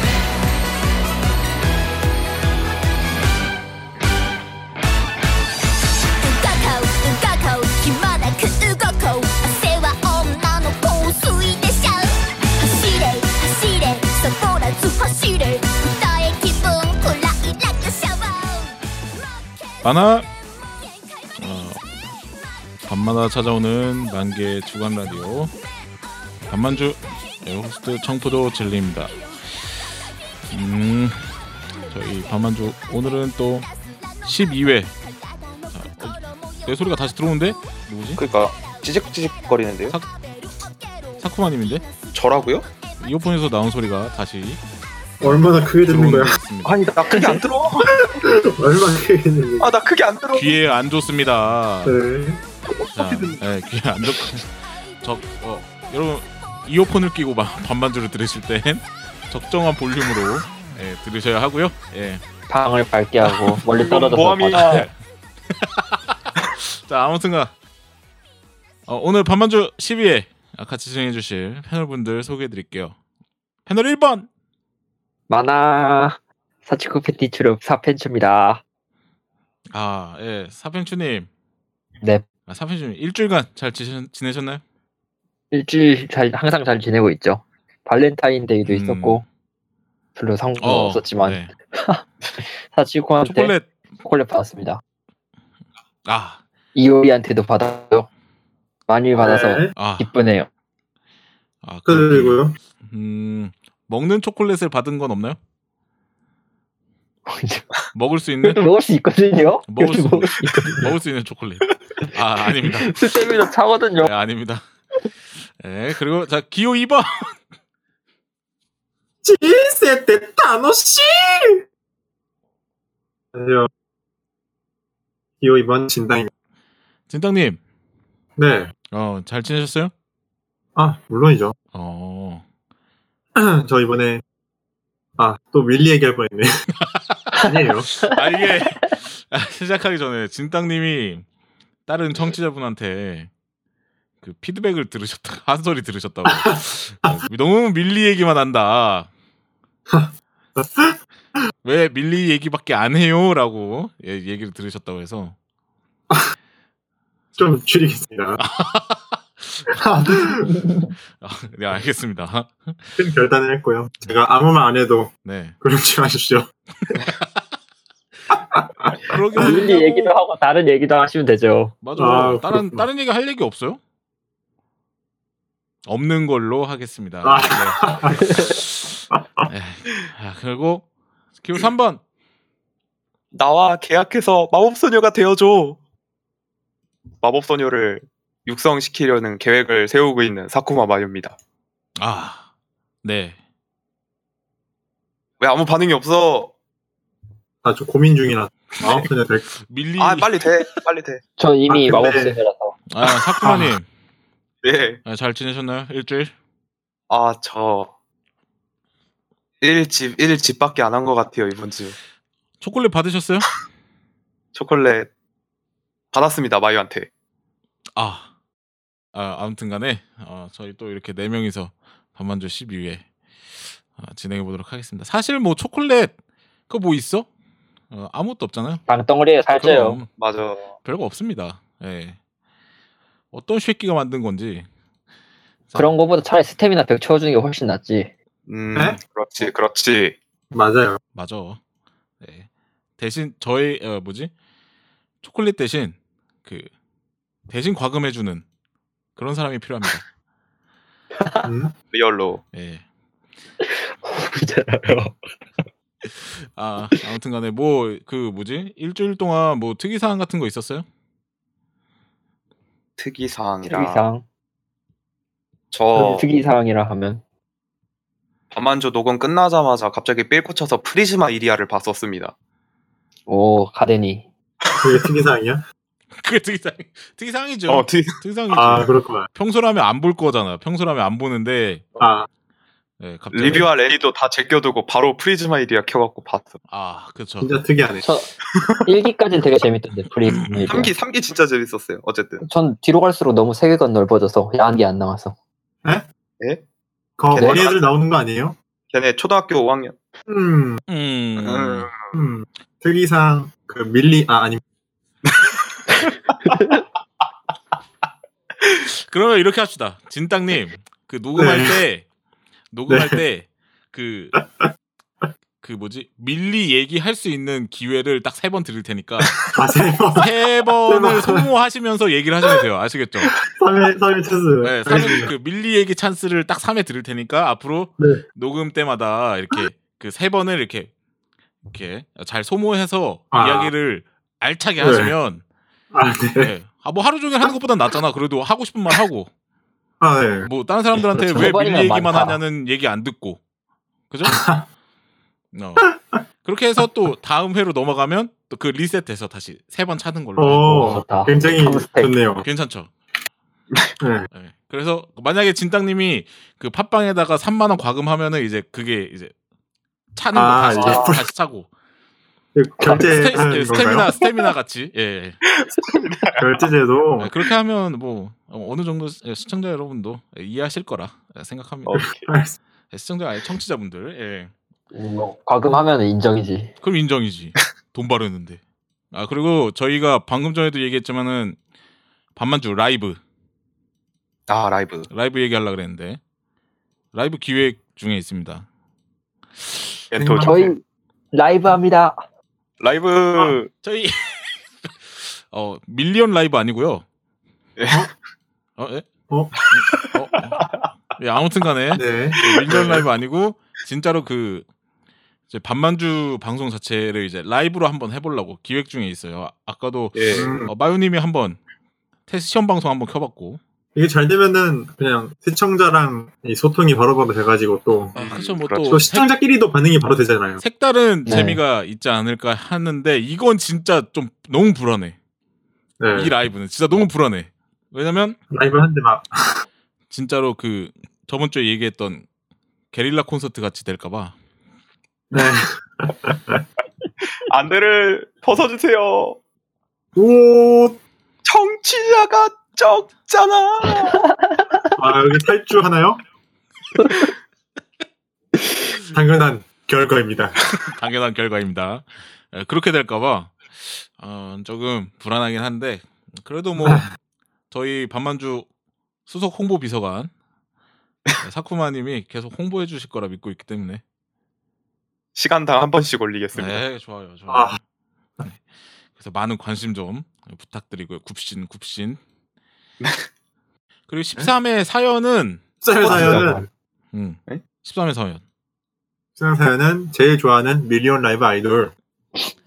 우가카우 우가카우 기마다 그 우가카우 아세와 엄나노 고수이 대샤 하시레 하시레 서보라 주 하시레 나의 기분 콜라 이라크 샤워 하나 어. 밤마다 찾아오는 만개 주간 라디오 밤만주 네, 에어호스트 청포도 진리입니다. 음 저희 밤만주 오늘은 또 12회 내 소리가 다시 들어오는데 누구지? 그러니까 찌직찌직 거리는데요. 사- 사쿠마님인데 저라고요? 이어폰에서 나온 소리가 다시 얼마나 크게 듣는 거야? 들어오습니다 아니 나 크게 안 들어. 얼마나 크게 듣는 거야? 아 나 크게 안 들어. 귀에 안 좋습니다. 네. 자, 네, 귀에 안 좋고 적 어, 여러분 이어폰을 끼고 막 반반주를 들으실 땐 적정한 볼륨으로 예, 들으셔야 하고요. 예. 아, 네. 방을 밝게 하고 멀리 이건 떨어져서 모함이- 봐주세요. 자, 아무튼가 어, 오늘 반반주 12회 같이 진행해 주실 패널분들 소개해 드릴게요. 패널 1번 만화 사치쿠 팬티 트룹 사펜츠입니다. 아, 예. 사펜추님. 네. 아, 사펜추님 일주일간 잘 지내, 지내셨나요? 일주일 잘 항상 잘 지내고 있죠. 발렌타인데이도 음. 있었고 별로 상관 어, 없었지만 네. 사치쿠한테 초콜릿. 초콜릿 받았습니다. 아, 이오리한테도 받았고요. 많이 받아서 네. 아, 기쁘네요. 아 그렇군요. 그리고요. 음, 먹는 초콜릿을 받은 건 없나요? 먹을 수 있는 이것도 먹을 수 있거든요. 먹을 수 이것도 있는 먹을 수 있거든요. 먹을 수 있는 초콜릿. 아 아닙니다. 스테미도 차거든요. 네, 아닙니다. 네, 그리고 자 기호 2번 지세테 타노시! 안녕. 이호 이번 진당입니다. 진땅님, 네. 어 잘 지내셨어요? 아, 물론이죠. 어, 저 이번에, 아, 또 윌리 얘기할 뻔 했네. 아니에요. 아 이게 아, 시작하기 전에 진땅님이 다른 청취자분한테 그 피드백을 들으셨다 한 소리 들으셨다고 어, 너무 밀리 얘기만 한다. 왜 밀리 얘기밖에 안 해요라고 예, 얘기를 들으셨다고 해서 좀 줄이겠습니다. 아, 네 알겠습니다. 큰 결단을 했고요. 제가 아무 말 안 해도 네. 그러지 마십시오. 그러게 아, 밀리 얘기도 하고 다른 얘기도 하시면 되죠. 맞아. 아, 다른 그렇구나. 다른 얘기 할 얘기 없어요? 없는 걸로 하겠습니다. 아. 네. 네. 아, 그리고 기호 3번 나와 계약해서 마법소녀가 되어줘. 마법소녀를 육성시키려는 계획을 세우고 있는 사쿠마 마요입니다. 아 네. 왜 아무 반응이 없어? 아, 저 고민 중이라. 마음 편해 될 밀리 아 빨리 돼, 빨리 돼. 전 이미 아, 근데- 마법소녀라서 아, 사쿠마님 네. 아, 잘 지내셨나요? 일주일? 아저 1집 1집밖에 안 한 것 같아요 이번 주. 초콜릿 받으셨어요? 초콜릿 받았습니다 마유한테. 아, 아 아무튼간에 어, 저희 또 이렇게 네 명이서 반만조 12회 어, 진행해 보도록 하겠습니다. 사실 뭐 초콜릿 그거 뭐 있어? 어, 아무것도 없잖아요. 방덩어리에 살쪄요. 그럼 맞아. 별거 없습니다. 예. 어떤 쉐끼가 만든 건지. 그런 거보다 차라리 스테미나 100 채워주는 게 훨씬 낫지. 음, 네? 그렇지, 그렇지. 맞아요. 맞아. 네. 대신 저희 어, 뭐지? 초콜릿 대신 그 대신 과금해 주는 그런 사람이 필요합니다. 음? 리얼로. 예. 그잖아요. 아, 아무튼 간에 뭐 그 뭐지? 일주일 동안 뭐 특이 사항 같은 거 있었어요? 특이사항이라. 어. 특이상. 저 특이상이라 하면 밤만조 녹음 끝나자마자 갑자기 삘 꽂혀서 프리즈마 이리아를 봤었습니다. 오 가데니. 그게 특이사항이야? 그게 특이 사항. 특이 사항이죠. 어, 특이 특이 사항이죠. 아, 그렇구만. 평소라면 안 볼 거잖아. 평소라면 안 보는데 아, 네, 갑자기 리뷰와 레리도 다 제껴두고 바로 프리즈마 이디아 켜갖고 봤어. 아 그렇죠. 진짜 특이하네. 저 1기까지는 되게 재밌던데 프리즘. 3기 3기 진짜 재밌었어요. 어쨌든 전 뒤로 갈수록 너무 세계관 넓어져서 야한 게 안 나와서. 거 걔네- 머리 애들 나오는 거 아니에요? 걔네 초등학교 5학년. 음, 음. 음. 음. 특이상 그 밀리 아 아니 그러면 이렇게 합시다. 진땅님 그 녹음할 네. 때 녹음할 때 그 그 뭐지 밀리 얘기할 수 있는 기회를 딱 세 번 드릴 테니까 아세요? 세 번을 소모하시면서 얘기를 하시면 돼요 아시겠죠? 3회 3회 체스. 네, 사실 그 밀리 얘기 찬스를 딱 3회 드릴 테니까 앞으로 네. 녹음 때마다 이렇게 그 세 번을 이렇게 이렇게 잘 소모해서 아. 이야기를 알차게 네. 하시면 아 네. 네. 아뭐 하루 종일 하는 것보단 낫잖아. 그래도 하고 싶은 말 하고 아 네. 뭐 다른 사람들한테 그렇죠. 왜 밀리 해버리면 얘기만 많다. 하냐는 얘기 안 듣고 그죠? 어. 그렇게 해서 또 다음 회로 넘어가면 또 그 리셋해서 다시 세 번 차는 걸로 오, 좋다. 굉장히 탐스택. 좋네요. 어, 괜찮죠? 네. 예. 그래서 만약에 진땅님이 그 팟빵에다가 3만 원 과금하면은 이제 그게 이제 차는 거 아, 다시, 이제 차- 다시 차고 그 결제 스테, 예, 스태미나 스태미나 같이 예, 예. 결제제도. 예, 그렇게 하면 뭐 어느 정도 시- 예, 시청자 여러분도 이해하실 거라 생각합니다. 오케이. 예, 시청자 아니 청취자분들 예. 음, 뭐, 과금하면 인정이지. 그럼 인정이지. 돈 바르는데. 아 그리고 저희가 방금 전에도 얘기했지만은 반만주 라이브 아 라이브. 라이브 얘기하려 고 그랬는데 라이브 기획 중에 있습니다. 예, 또 음, 저희 라이브 합니다. 라이브 저희 어 밀리언 라이브 아니고요. 예. 어? 예? 어? 어? 어? 예, 아무튼간에 네. 예, 밀리언 라이브 아니고 진짜로 그 이제 반만주 방송 자체를 이제 라이브로 한번 해보려고 기획 중에 있어요. 아- 아까도 예. 음, 어, 마유님이 한번 테스트 시험 방송 한번 켜봤고 이게 잘 되면은 그냥 시청자랑 이 소통이 바로바로 돼가지고 또, 아, 그렇죠 그렇죠. 뭐또 또 음, 시청자끼리도 반응이 바로 되잖아요. 색다른 네. 재미가 있지 않을까 하는데 이건 진짜 좀 너무 불안해. 이 네. 라이브는 진짜 너무 불안해. 왜냐면 라이브 한데 막 진짜로 그 저번 주에 얘기했던 게릴라 콘서트 같이 될까봐 네. 안대를 벗어주세요. 오, 청취자가 적잖아. 아 여기 탈주 하나요? 당연한 결과입니다. 당연한 결과입니다. 에, 그렇게 될까봐 어, 조금 불안하긴 한데 그래도 뭐 저희 반만주 수석 홍보 비서관 에, 사쿠마님이 계속 홍보해 주실 거라 믿고 있기 때문에 시간당 한 번씩 올리겠습니다. 네 좋아요 좋아요. 아. 네. 그래서 많은 관심 좀 부탁드리고요. 굽신 굽신. 네. 그리고 13회 사연은 짤 사연은 음, 에? 13회 사연. 짤 사연은 제일 좋아하는 밀리언 라이브 아이돌.